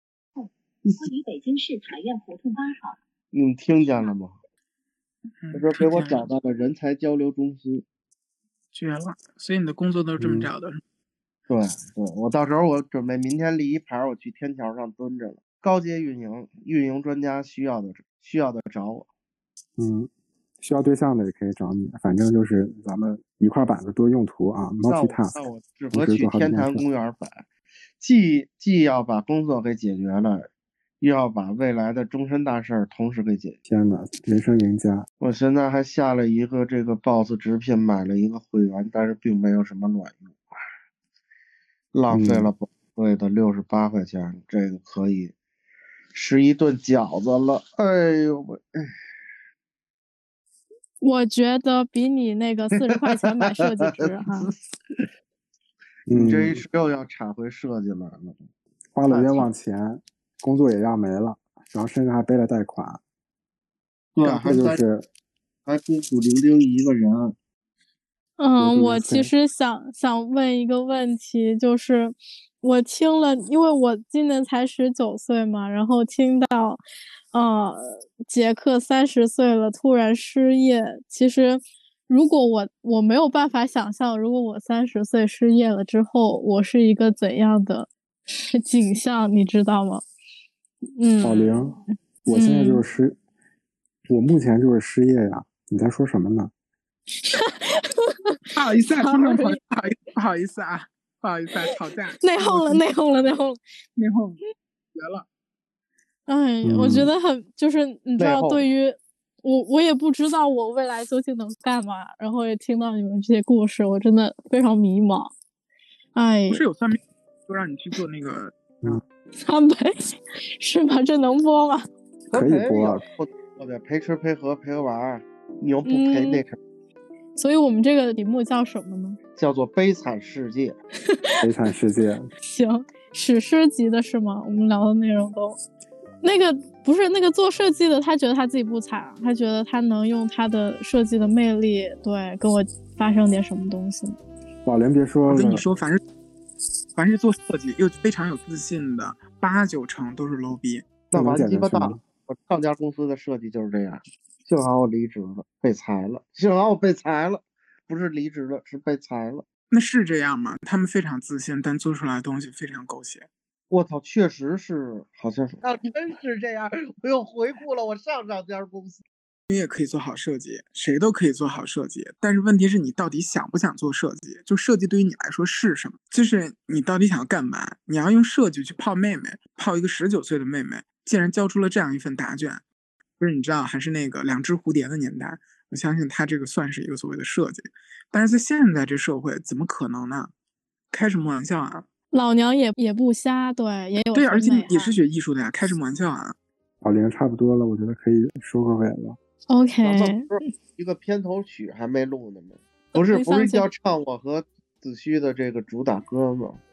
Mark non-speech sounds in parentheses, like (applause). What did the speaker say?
位于北京市财院胡同八号。你们听见了吗？嗯他说给看我见找了到了人才交流中心。绝了。所以你的工作都是这么嗯找的，对对，我到时候我准备明天立一牌儿，我去天桥上蹲着了。高阶运营，运营专家需要的需要的找我。嗯，需要对象的也可以找你，反正就是咱们一块板子多用途啊那我那，multitask。我适同合时去做好几天件坛事公园摆，既既要把工作给解决了，又要把未来的终身大事儿同时给解决。天哪，人生赢家！我现在还下了一个这个 Boss 直聘，买了一个会员，但是并没有什么卵用，浪费嗯了宝贵的六十八块钱，这个可以吃一顿饺子了。哎 (laughs) 呦喂，，我觉得比你那个四十块钱买设计值哈 (laughs) 你嗯，这一又要插回设计来了。花了太冤惨枉钱，工作也要没了，然后身上还背了贷款，对，啊搞还这就在是还孤苦伶仃一个人。啊有嗯，点我其黑实想想问一个问题，就是我听了，因为我今年才十九岁嘛，然后听到，呃，杰克三十岁了，突然失业。其实，如果我我没有办法想象，如果我三十岁失业了之后，我是一个怎样的 (laughs) 景象，你知道吗？嗯，小玲，我现在就是嗯失，我目前就是失业呀、你在说什么呢？不好意思啊，听众朋友 Sorry，不好意思，不好意思啊，不好意思啊，吵架， (laughs) 嗯内讧了，内讧了，内讧了。内讧，绝了。哎，我觉嗯得很，就是你知内道，讧对了于我，我也不知道我未来究竟能干嘛。然后也听到你们这些故事，我真的非常迷茫。哎不，是有算命，就让你去做那个，三杯 (laughs) 是吗？这能播吗？可以播啊我得陪吃陪喝陪玩儿，你又不陪那嗯什么，所以我们这个题目叫什么呢？叫做《悲惨世界》。悲惨世界，行，史诗级的是吗？我们聊的内容都，那个不是那个做设计的，他觉得他自己不惨啊，他觉得他能用他的设计的魅力，对，跟我发生点什么东西。宝莲别说我了，跟你说，凡是凡是做设计又非常有自信的，八九成都是 low 逼。那能完简鸡巴单说蛋吗了！我上家公司的设计就是这样。幸好我离职了，被裁了。幸好我被裁了，不是离职了，是被裁了。那是这样吗？他们非常自信，但做出来的东西非常狗血。我操，确实是，好像是，啊，真是这样。我又回顾了我上上家公司，你也可以做好设计，谁都可以做好设计，但是问题是你到底想不想做设计？就设计对于你来说是什么？就是你到底想要干嘛？你要用设计去泡妹妹，泡一个十九岁的妹妹，竟然交出了这样一份答卷，就是你知道还是那个两只蝴蝶的年代，我相信他这个算是一个所谓的设计，但是在现在这社会怎么可能呢？开什么玩笑啊！老娘也也不瞎，对，也有对，而审且美啊也哈是学艺术的呀，开什么玩笑啊！宝莲差不多了，我觉得可以收个尾了。咱们 OK，不是一个片头曲还没录呢 (laughs) 吗？不是，没不是放弃要唱我和子虚的这个主打歌吗？